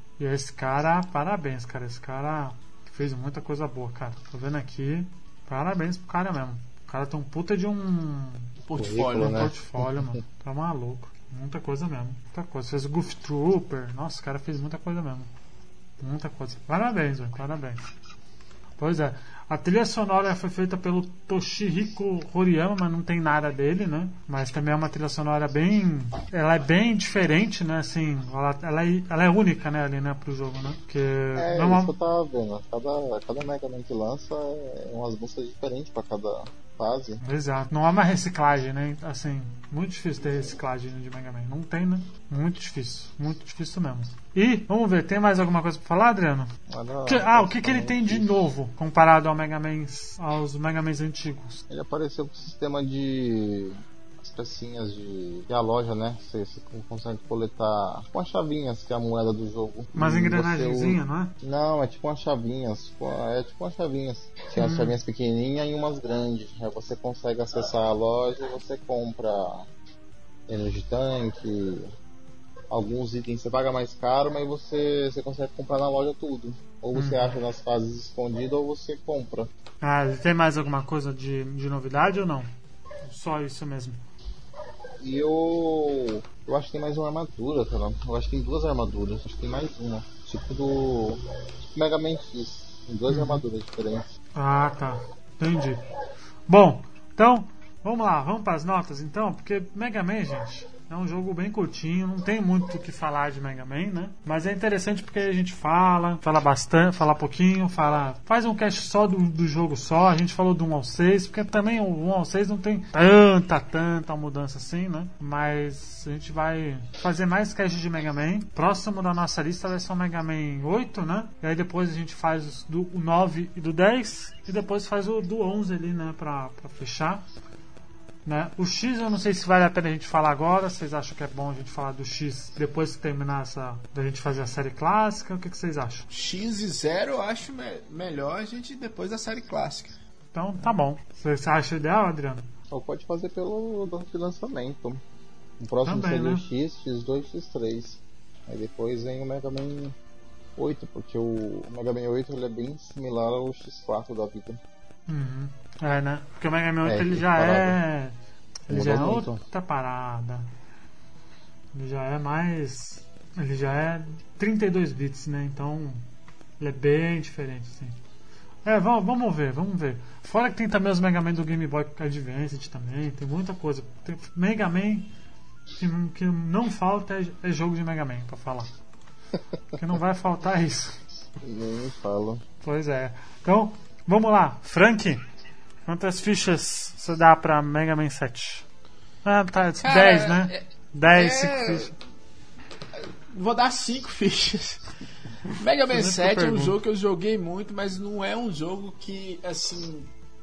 E esse cara, parabéns, cara. Esse cara fez muita coisa boa, cara. Tô vendo aqui. Parabéns pro cara mesmo. O cara tem um puta de um. portfólio, Um né? portfólio, mano. Tá maluco. Muita coisa mesmo. Muita coisa. Fez o Goof Trooper. Nossa, o cara fez muita coisa mesmo. Muita coisa. Parabéns, velho. Parabéns. Pois é. A trilha sonora foi feita pelo Toshihiko Horiyama, mas não tem nada dele, né? Mas também é uma trilha sonora bem. Ela é bem diferente, né? Assim, ela, ela, é, ela é única, né? Ali, né? Pro jogo, né? Porque. É, normal- isso que eu tava vendo. Cada, cada Mega Man que lança é umas músicas diferentes pra cada, fase. Exato. Não há mais reciclagem, né? Assim, muito difícil ter reciclagem de Mega Man. Não tem, né? Muito difícil. Muito difícil mesmo. E, vamos ver, tem mais alguma coisa pra falar, Adriano? Olha, Que- ah, o que, que ele tem de novo comparado ao Mega Man, aos Mega Mans antigos? Ele apareceu com o sistema de. As pecinhas de. de a loja, né? Você, você consegue coletar com as chavinhas, que é a moeda do jogo. Umas E engrenagenzinhas, você não é? Não, é tipo umas chavinhas. tipo, É tipo umas chavinhas. Tem as chavinhas pequenininhas e umas grandes. Aí você consegue acessar a loja e você compra Energy Tank. Alguns itens você paga mais caro, mas você, você consegue comprar na loja tudo. Ou você acha nas fases escondidas ou você compra. Ah, tem mais alguma coisa de, de novidade ou não? Só isso mesmo. E eu. Eu acho que tem mais uma armadura, cara. Eu acho que tem duas armaduras. Acho que tem mais uma. Tipo do. Tipo Mega Man X. Tem duas armaduras diferentes. Ah, tá. Entendi. Bom, então, vamos lá, vamos para as notas então, porque Mega Man, gente, é um jogo bem curtinho, não tem muito o que falar de Mega Man, né? Mas é interessante porque a gente fala, fala bastante, fala pouquinho, fala. Faz um cast só do, do jogo só, a gente falou do 1 ao 6, porque também o 1 ao 6 não tem tanta, tanta mudança assim, né? Mas a gente vai fazer mais cast de Mega Man. Próximo da nossa lista vai ser o Mega Man 8, né? E aí depois a gente faz do o 9 e do 10. E depois faz o do 11 ali, né? Pra, pra fechar. Né? O X eu não sei se vale a pena a gente falar agora. Vocês acham que é bom a gente falar do X depois que terminar essa. da gente fazer a série clássica? O que, que vocês acham? X e 0 eu acho me- melhor a gente depois da série clássica. Então tá bom. Você acha ideal, Adriano? Ou pode fazer pelo de lançamento. O próximo Também, seria né? o X, X2, X3. Aí depois vem o Mega Man 8, porque o Mega Man 8 ele é bem similar ao X4 da vida. Uhum. É, né? Porque o Mega Man 8 É, ele já parada. é. Ele já é muito. outra parada. Ele já é mais. Ele já é 32 bits, né? Então. Ele é bem diferente, assim. É, vamos, vamos ver, vamos ver. Fora que tem também os Mega Man do Game Boy Advance também, tem muita coisa. Tem Mega Man que, não- que não falta é, é jogo de Mega Man pra falar. que não vai faltar isso. Nem me fala. Pois é. Então, vamos lá. Frank, quantas fichas você dá pra Mega Man 7? Ah, tá. 10, né? é- 10, é- 5 fichas. Vou dar 5 fichas. Mega Man Fazendo 7 é um jogo que eu joguei muito, mas não é um jogo que, assim,